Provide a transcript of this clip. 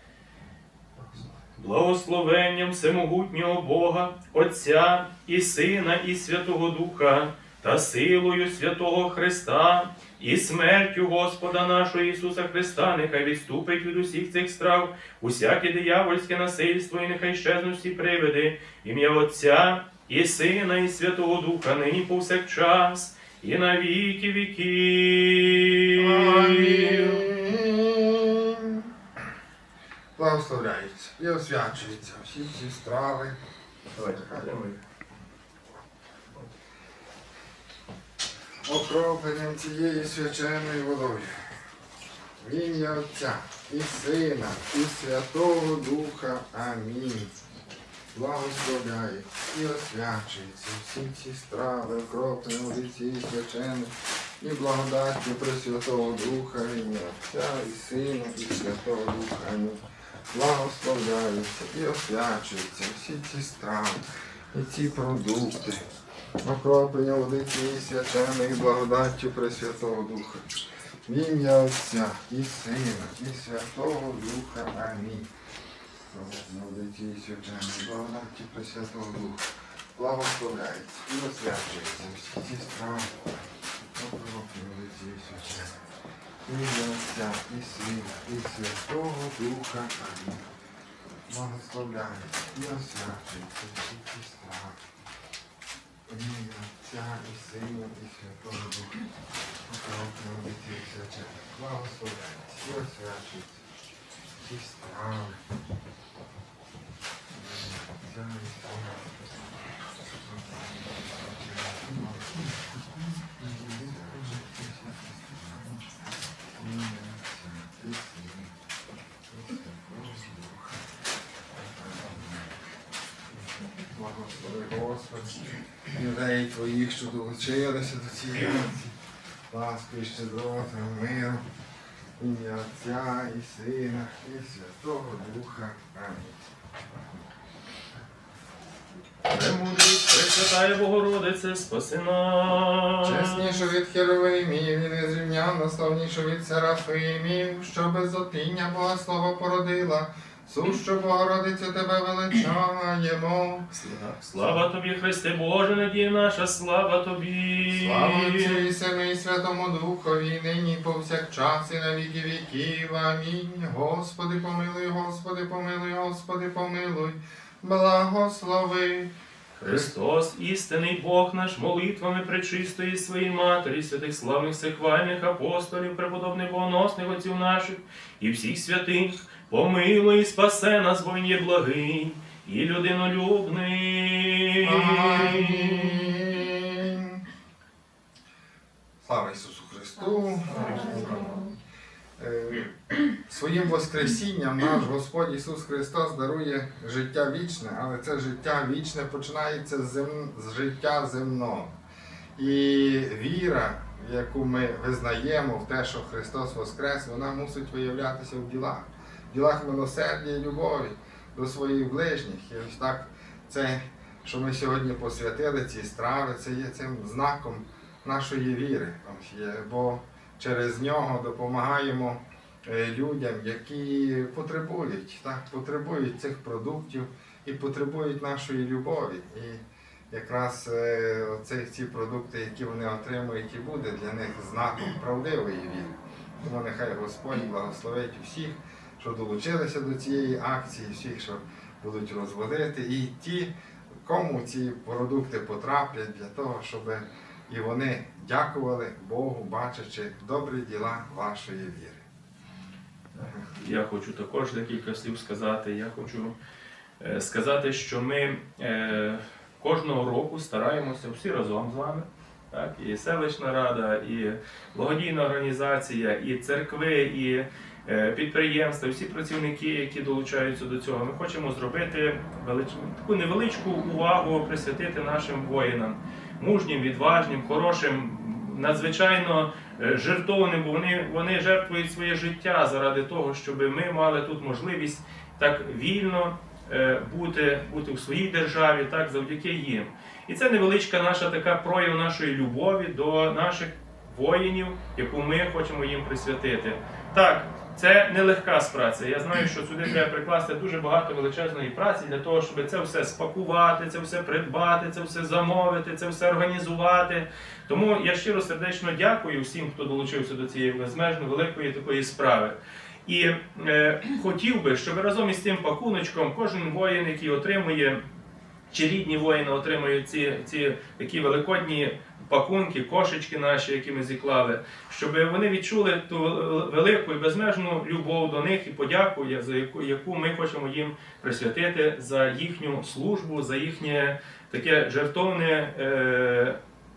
Благословенням всемогутнього Бога, Отця і Сина, і Святого Духа, та силою святого Христа, і смертю Господа нашого Ісуса Христа, нехай відступить від усіх цих страв, усяке диявольське насильство, і нехай щезнуть всі привиди, ім'я Отця і Сина, і Святого Духа, нині повсякчас, і на віки віків. Благословляються і освячуються всі ці страви. Давайте окропленням цією свяченою водою. В ім'я Отця і Сина, і Святого Духа. Амінь. благословляє і освячується всі ці страви, окроплені в лиці і свячені, і благодаттю Пресвятого Духа, і ім'я Отця, і Сина, і Святого Духа. Амінь. Благословляються і освячуються всі ці страви, і ці продукти, окроплення водиці і свяченої благодаттю Пресвятого Духа. В ім'я Отця і Сина, і Святого Духа. Амінь. Молодиці і свяченої благодаті Пресвятого Духа. Благословляється і освячується всі ці справи. Окроплення водиці і свяченої. Ім'я Отця і Сина, і Святого Духа. Амінь. Благословляється і освячується ці ім'я Отця і Сина, і Святого Духа. Окроплення водиці і свяченої. Благословляється і освячується всі справи. Благослови Господи, людей Твоїх, що долучилися до цієї ласку і щедроти, миру, ім'я Отця і Сина, і Святого Духа. Амінь. Премудрість, Пресвятая Богородице, спаси нас. Чесніше від Херовимів і незрівняно славніше від Серафимів, що без отіння Бога Слово породила, сущу Богородицю тебе величаємо. Слава тобі, Христе Боже, надія наша, слава тобі. Слава Отцю і Сину і Святому Духові, нині повсякчас і на віки віків. Амінь. Господи, помилуй, Господи, помилуй, Господи, помилуй, благослови. Христос, істинний Бог наш, молитвами пречистої своєї Матері, святих славних сихвальних апостолів, преподобних богоносних отців наших і всіх святих, помилуй і спасе нас, бо він є благий і людинолюбний. Амінь. Слава Ісусу Христу. Е, Своїм Воскресінням наш Господь Ісус Христос дарує життя вічне, але це життя вічне починається з, зем... з життя земного. І віра, яку ми визнаємо в те, що Христос Воскрес, вона мусить виявлятися в ділах, в ділах милосердя і любові до своїх ближніх. І ось так це, що ми сьогодні посвятили ці страви, це є цим знаком нашої віри. Бо через нього допомагаємо людям, які потребують, так, потребують цих продуктів і потребують нашої любові. І якраз е, оці, ці продукти, які вони отримують, і буде для них знаком правдивої віри. Тому нехай Господь благословить усіх, що долучилися до цієї акції, всіх, що будуть розводити, і ті, кому ці продукти потраплять для того, щоб і вони дякували Богу, бачачи добрі діла вашої віри. Я хочу також декілька слів сказати. Я хочу е, сказати, що ми е, кожного року стараємося всі разом з вами. Так, і селищна рада, і благодійна організація, і церкви, і е, підприємства, всі працівники, які долучаються до цього. Ми хочемо зробити велич... таку невеличку увагу присвятити нашим воїнам, мужнім, відважним, хорошим, надзвичайно е, бо вони, вони жертвують своє життя заради того, щоб ми мали тут можливість так вільно е, бути, бути в своїй державі, так завдяки їм. І це невеличка наша така прояв нашої любові до наших воїнів, яку ми хочемо їм присвятити. Так, це нелегка праця. Я знаю, що сюди треба прикласти дуже багато величезної праці для того, щоб це все спакувати, це все придбати, це все замовити, це все організувати. Тому я щиро сердечно дякую всім, хто долучився до цієї безмежно великої такої справи. І е, хотів би, щоб разом із цим пакуночком кожен воїн, який отримує, чи рідні воїни отримують ці, ці такі великодні пакунки, кошечки наші, які ми зіклали, щоб вони відчули ту велику і безмежну любов до них і подяку, за яку, яку ми хочемо їм присвятити за їхню службу, за їхнє таке жертовне, е,